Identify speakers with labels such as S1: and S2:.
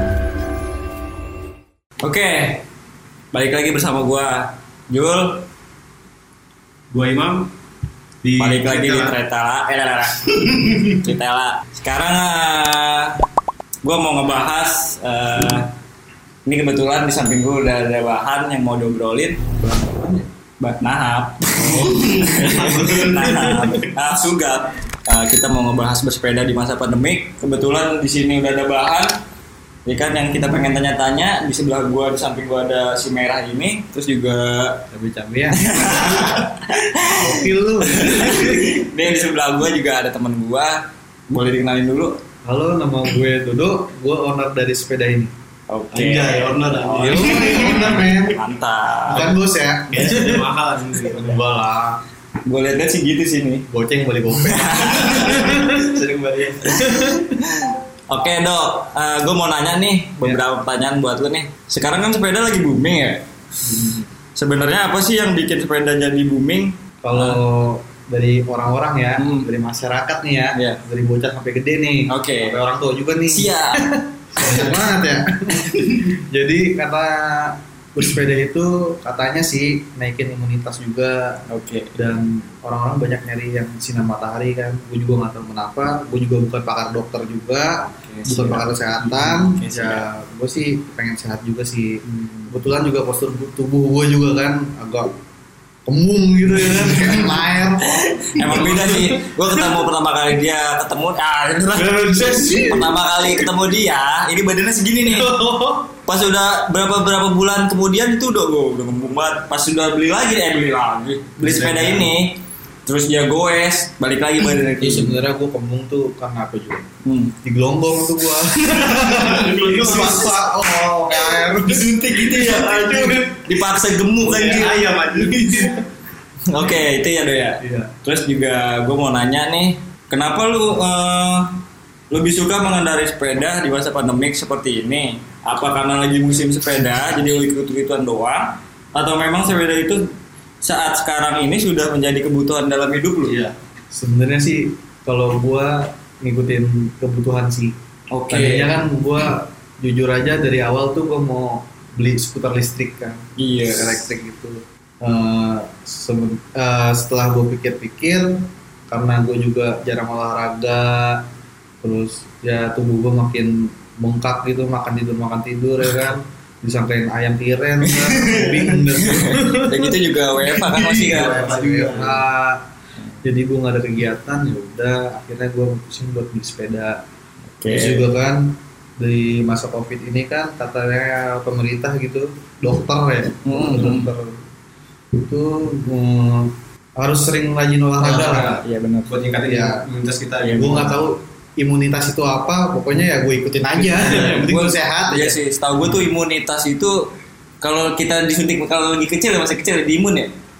S1: Oke. Balik lagi bersama gua Jul,
S2: Gua Imam di
S1: balik lagi di
S2: Ketela.
S1: Tretela. Eh, dah, dah, dah. Tretela. Sekarang eh, gua mau ngebahas eh, ini kebetulan di samping gua udah ada bahan yang mau diobrolin. Bahan nahap. Nahap. Nahap sugat. Eh, kita mau ngebahas bersepeda di masa pandemik. Kebetulan di sini udah ada bahan. Ya kan yang kita pengen tanya-tanya di sebelah gua di samping gua ada si merah ini, terus juga
S3: cabe cabean Gokil lu
S1: dia di sebelah gua juga ada teman gua. Boleh dikenalin dulu?
S3: halo nama gue Dodo gue owner dari sepeda ini Iya.
S1: Oke.
S2: Anjay, owner,
S1: Oh,
S2: anjay.
S3: owner men
S1: Mantap.
S3: bukan bos ya
S2: Biasanya mahal anjing.
S3: enggak lah
S1: Gue lihat sih gitu sih nih.
S3: goceng boleh gopeng
S2: Sering banget.
S1: Oke dok, gue mau nanya nih beberapa pertanyaan buat lu nih. Sekarang kan sepeda lagi booming ya. Sebenarnya apa sih yang bikin sepeda jadi booming?
S3: kalau dari orang-orang ya
S1: Nah. Hmm.
S3: dari masyarakat nih ya
S1: Iya.
S3: dari bocah sampai gede nih
S1: Oke.
S3: sampai orang tua juga nih
S1: Siap.
S3: Banyak banget ya jadi kata bersepeda itu katanya sih naikin imunitas juga
S1: Oke.
S3: dan orang-orang banyak nyari yang sinar matahari kan gue juga nggak tahu kenapa gue juga bukan pakar dokter juga bukan
S1: siap.
S3: pakar kesehatan
S1: Oke,
S3: ya gue sih pengen sehat juga sih kebetulan juga postur bu- tubuh gue juga kan agak kembung gitu ya kan kayak air
S1: Emang beda sih. Gue ketemu pertama kali dia ketemu. Ah, ini lah.
S3: Iya,
S1: pertama kali ketemu dia, ini badannya segini nih. Pas udah berapa berapa bulan kemudian itu udah gue udah ngembung banget. Pas udah beli lagi, eh beli lagi, beli sepeda ini. Terus dia goes, balik lagi
S3: Jadi
S1: badannya kayak
S3: sebenarnya gue kembung tuh karena apa juga
S1: Hmm.
S3: digelombong tuh gue Dipaksa, oh air
S1: disuntik gitu ya Iya. dipaksa gemuk
S2: Bukan
S1: anjir
S2: ayam anjing.
S1: oke itu ya doya
S3: Iya.
S1: terus juga gue mau nanya nih kenapa lu eh, lebih suka mengendarai sepeda di masa pandemik seperti ini apa karena lagi musim sepeda jadi lu ikut-ikutan doang atau memang sepeda itu saat sekarang ini sudah menjadi kebutuhan dalam hidup lu
S2: Iya.
S3: sebenarnya sih kalau gua ngikutin kebutuhan sih
S1: Oke.
S3: tadinya kan gua jujur aja dari awal tuh gua mau beli skuter listrik kan
S1: Iya.
S3: Skuter elektrik gitu Eh, seben- eh, setelah gua pikir-pikir karena gue juga jarang olahraga terus ya tubuh gua makin bengkak gitu makan tidur makan tidur ya kan disangkain ayam tiren kan bingung dan
S1: dan itu juga WFA kan masih
S3: Iya,
S1: kan
S3: masih
S2: Iya.
S3: WFA. jadi gue nggak ada kegiatan ya udah akhirnya gue mutusin buat beli sepeda
S1: Oke.
S3: terus juga kan di masa covid ini kan katanya pemerintah gitu dokter ya
S1: Hmm.
S3: dokter itu mm, harus sering rajin olahraga lah
S1: iya benar
S2: Buat ningkatin
S3: Iya.
S2: imunitas kita
S1: Iya.
S2: ya.
S3: gue nggak tahu imunitas itu apa pokoknya ya gue ikutin aja yang penting gue sehat
S1: Iya
S3: ya
S1: sih, setahu gue tuh imunitas itu kalau kita disuntik kalau lagi kecil ya masih kecil ya diimun ya.